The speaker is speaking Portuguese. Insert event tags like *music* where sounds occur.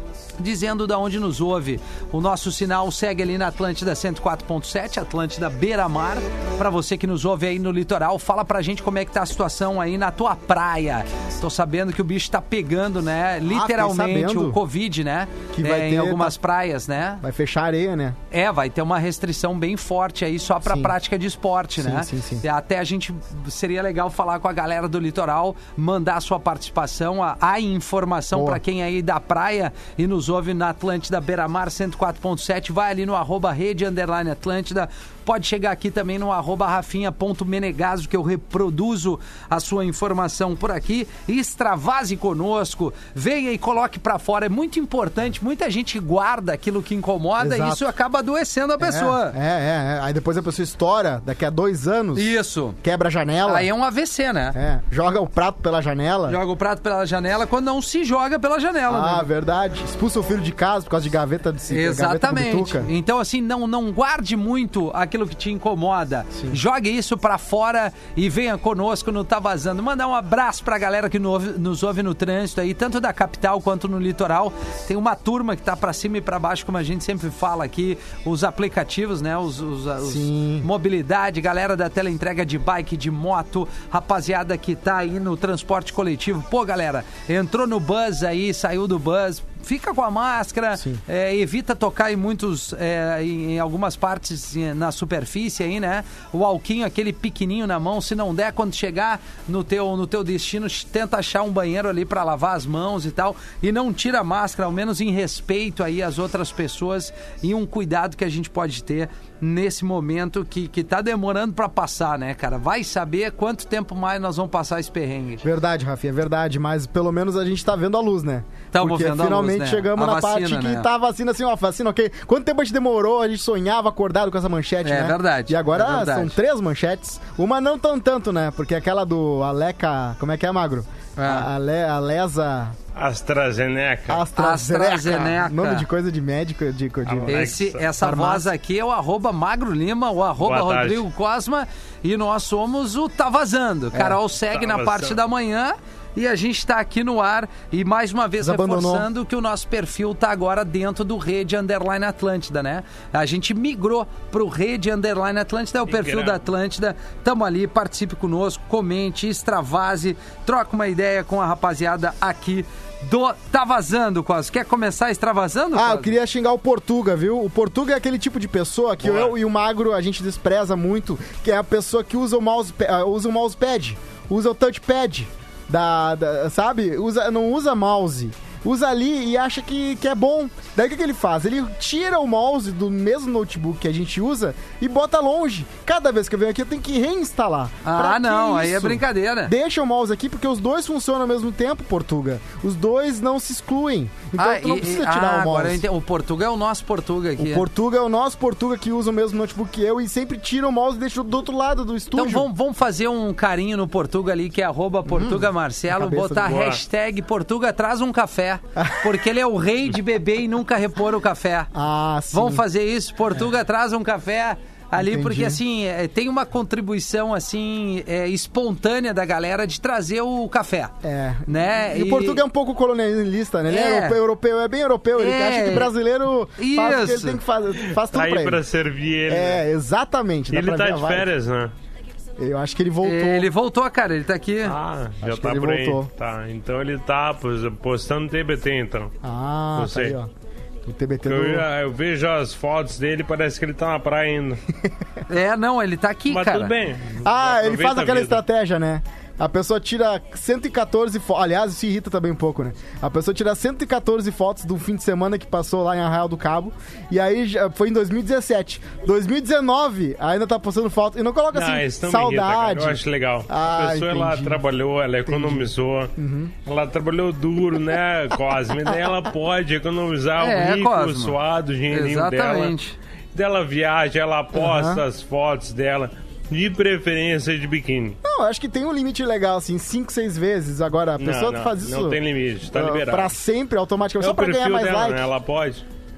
dizendo da onde nos ouve. O nosso sinal segue ali na Atlântida 104.7, Atlântida Beira Mar. Para você que nos ouve aí no litoral, fala pra gente como é que tá a situação aí na tua praia. Tô sabendo que o bicho tá pegando, né? Literalmente sabendo. o Covid, né? Que vai É, em ter- tá. algumas praias, né? Vai fechar a areia, né? É, vai ter uma restrição bem forte aí só pra Sim. prática de esporte, Sim, né? sim, sim. Até a gente seria legal falar com a galera do litoral, mandar a sua participação, a, a informação Boa. pra quem aí da praia e nos ouve na Atlântida Beira-Mar 104.7, vai ali no arroba rede underline Atlântida. Pode chegar aqui também no arroba rafinha.menegaso, que eu reproduzo a sua informação por aqui. Extravase conosco, venha e coloque pra fora. É muito importante, muita gente guarda aquilo que incomoda e Exato. isso acaba adoecendo a pessoa. É, é, é. Aí depois a pessoa estoura, daqui a dois anos, Isso. quebra a janela. Aí é um AVC, né? É, joga o prato pela janela. Joga o prato pela janela quando não se joga pela janela. né? Ah, verdade. Expulsa o filho de casa por causa de gaveta de cigarro. Exatamente. Então, assim, não, não guarde muito aquilo que te incomoda. Jogue isso pra fora e venha conosco no Tá Vazando. Mandar um abraço pra galera que no- nos ouve no trânsito aí, tanto da capital quanto no litoral. Tem uma turma que tá pra cima e pra baixo, como a gente sempre fala aqui, os aplicativos, né? Os, os- os- Sim. mobilidade, galera da teleentrega de bike, de moto, rapaziada que tá aí no transporte coletivo. Pô, galera, entrou no bus aí, saiu do bus, fica com a máscara, Sim. é, evita tocar em muitos, é, em, em algumas partes eh, na superfície aí, né? O alquinho, aquele pequenininho na mão, se não der, quando chegar no teu, no teu destino, ch- tenta achar um banheiro ali pra lavar as mãos e tal, e não tira a máscara, ao menos em respeito aí às outras pessoas e um cuidado que a gente pode ter nesse momento que, que tá demorando pra passar, né, cara? Vai saber quanto tempo mais nós vamos passar esse perrengue. Verdade, Rafinha, é verdade. Mas pelo menos a gente tá vendo a luz, né? Tamo Porque vendo a luz, finalmente né? chegamos A na vacina, parte que né? tá a vacina assim, ó, vacina, ok. Quanto tempo a gente demorou, a gente sonhava acordado com essa manchete, É né? verdade, E agora é verdade. são três manchetes. Uma não tão tanto, né? Porque aquela do Aleca. Como é que é, Magro? É. A, a Le- a Lesa. AstraZeneca. Ah, AstraZeneca. AstraZeneca. Nome de coisa de médico, de, de- Ah, Esse, Alexa. Tá essa voz aqui é o arroba Magro Lima, o arroba Boa tarde. Rodrigo Cosma e nós somos o Tá É. Vazando. Carol segue Tá na parte Vazando. da manhã e a gente tá aqui no ar e mais uma vez Abandonou. reforçando que o nosso perfil tá agora dentro do Rede Underline Atlântida, né? A gente migrou pro Rede Underline Atlântida, é o perfil Migramos. da Atlântida. Tamo ali, participe conosco, comente, extravase, troca uma ideia com a rapaziada aqui do Tá Vazando, Cosma. Quer começar extravasando, Ah, eu Cosma? queria xingar o Portuga, viu? O Portuga é aquele tipo de pessoa que Boa. eu e o Magro a gente despreza muito, que é a pessoa que usa o mouse, ah, usa o mousepad, usa o touchpad, da, da- sabe? Usa, não usa mouse. Usa ali e acha que, que é bom. Daí o que, que ele faz? Ele tira o mouse do mesmo notebook que a gente usa e bota longe. Cada vez que eu venho aqui eu tenho que reinstalar. Pra Ah, que não, aí é isso? brincadeira. Deixa o mouse aqui porque os dois funcionam ao mesmo tempo, Portuga. Os dois não se excluem. Então Ah, tu não e- precisa e- tirar ah, o mouse. agora eu entendi. O Portuga é o nosso Portuga aqui. O Portuga é o nosso Portuga que usa o mesmo notebook que eu e sempre tira o mouse e deixa do outro lado do estúdio. Então vamos, vamos fazer um carinho no Portuga ali, que é arroba Portuga Marcelo, Hum, na cabeça botar do Boa. hashtag Portuga traz um *laughs* café, porque ele é o rei de beber e nunca repor o café. Ah, sim. É. Vamos fazer isso, Portuga traz um café ali, Entendi. porque assim, é, tem uma contribuição assim, é, espontânea da galera de trazer o café. É. Né? E, o Portuga é um pouco colonialista, né? Ele é, É. europeu, europeu, é bem europeu. Ele É. acha que brasileiro faz o que ele Isso. tem que fazer. Faz tudo Tá pra aí ele. pra servir ele. né? É, exatamente. dá Ele pra tá ver a de vibe. férias, né? Eu acho que ele voltou. Ele voltou, cara, ele tá aqui. Ah, já Acho que tá ele por aí. voltou. Tá, então ele tá pos- postando TBT, então. Ah, Não tá aí, sei. ó. O TBT do... Eu, eu vejo as fotos dele, parece que ele tá na praia ainda. É, não, ele tá aqui, Mas cara. tudo bem. Ah, ele Aproveita faz a aquela vida. estratégia, né? A pessoa tira 114 fotos. Aliás, isso irrita também um pouco, né? A pessoa tira 114 fotos do fim de semana que passou lá em Arraial do Cabo. E aí já foi em 2017. 2019, ainda tá postando foto. E não coloca Não, isso assim, não Ah, me irrita, cara. saudade. eu acho legal. Ah, a pessoa ela entendi. Uhum. trabalhou, ela economizou. Ela trabalhou duro, *laughs* né, Cosme? Daí ela pode economizar É, o rico, Cosmo. o suado, o dinheirinho Exatamente. dela. Daí ela viaja, ela posta as fotos dela, de preferência de biquíni. Não, eu acho que tem um limite legal, assim, 5, 6 vezes. Agora, a pessoa não, faz isso. Não tem limite, tá ah, liberado. Pra sempre, automaticamente. É Só o pra ganhar perfil mais dela, like. né? Ela pode.